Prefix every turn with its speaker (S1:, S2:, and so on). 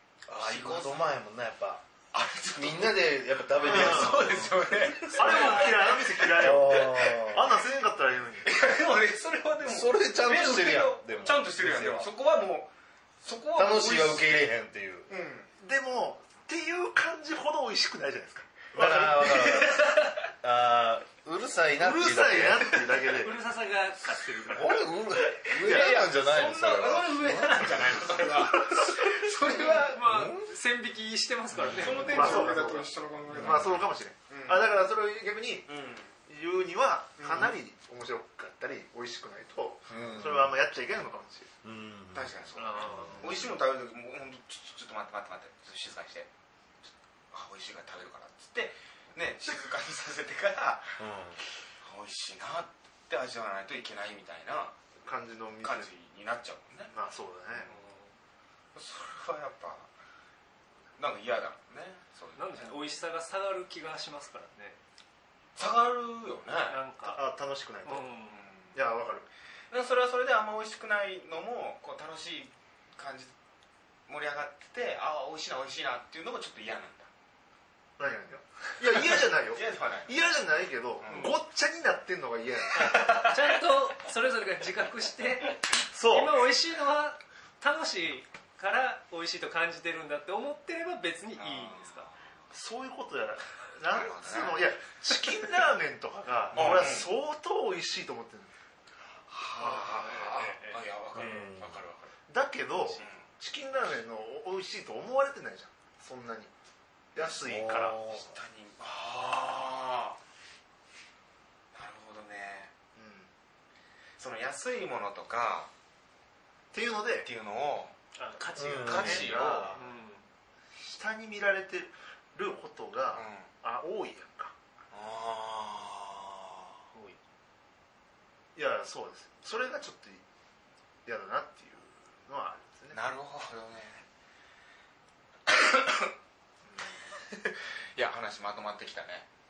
S1: ーあー行こうと前もんなやっぱみんなでやっぱ食べてる
S2: そうですよね
S3: あれも嫌いあの店嫌 いよあんなんせえんかったらいいのに
S2: でもねそれはでも
S1: それちゃんとしてるやんでも
S2: ちゃんとしてるやんでもそこはもうそこは
S1: 楽しいは受け入れへんっていう
S3: うんでもっていう感じほど美味しくないじゃないですか
S1: だから分かる分かるあーうるさいな
S3: う
S1: って
S3: る
S1: いう
S3: さ
S1: だ
S3: い
S1: け
S3: なっていうだけで
S4: うるささが勝ってるから
S1: 俺うる上なんじゃないのそれは
S2: 上なんじゃないのそれは それは
S4: まあ線引きしてますからね
S2: その点
S3: まあ
S2: 上
S3: そう
S2: 俺
S3: か
S2: だと一緒の考え
S3: まあ
S2: だ
S3: そうかもしれん、
S2: うん
S3: あだからそれを逆に
S2: うん
S3: 言うにはかなり面白かったり美味しくないと、
S1: うん
S3: それはあんまやっちゃいけないのかもしれ
S1: うん
S2: 確かにそう
S4: あ
S2: 美味しいもの食べる時もうほんとちょちょっと待って待って待って静かにしてちょっとあ美味しいから食べるからっつって ね静かにさせてから美味しいなって味わわないといけないみたいな
S3: ない感じの店
S2: 感じになっちゃうもんね
S3: まあそうだね
S2: それはやっぱなんか嫌だもんねそう
S4: ーなんでしょうね美味しさが下がる気がしますからね
S2: 下がるよね
S4: なんか
S3: あ楽しくないと、
S4: う
S3: い
S4: ん
S3: やわかる
S2: だからそれはそれであんま美味しくないのもこう楽しい感じ盛り上がっててああ美味しいな美味しいなっていうのもちょっと嫌なんだ
S3: 何がいや 嫌じゃないよ
S2: 嫌ではない
S3: 嫌じゃないけど、
S2: うん
S3: ごっちゃになってんのが嫌や
S4: ちゃんとそれぞれが自覚して
S3: そ
S4: 今美味しいのは楽しいから美味しいと感じてるんだって思ってれば別にいいんですか
S3: そういうことやなんつうの、
S2: なるほどね
S3: いやチキンラーメンとかが
S2: うん
S3: 俺は相当美味しいと思ってる
S2: あああいや分かる
S1: うん
S2: 分かる分かる
S3: だけ
S2: う
S3: ど
S2: ん
S3: チキンラーメンの美味しいと思われてないじゃんそんなに安いから
S1: おー
S2: 他人ああなるほどね
S3: うんっ
S2: その安いものとか
S3: ていうの
S2: っ
S3: で
S2: ていうのを
S4: あ価値
S1: うん
S4: が
S2: 価値を、
S3: が
S4: うん
S3: 下に見られてることが、
S2: うん
S3: あ多いやんか
S2: あ
S4: 多い
S3: いやそうですそれがちょっと嫌だなっていうのはあるんです
S2: あ
S3: ね
S2: なるほどね いや話まとまってきたね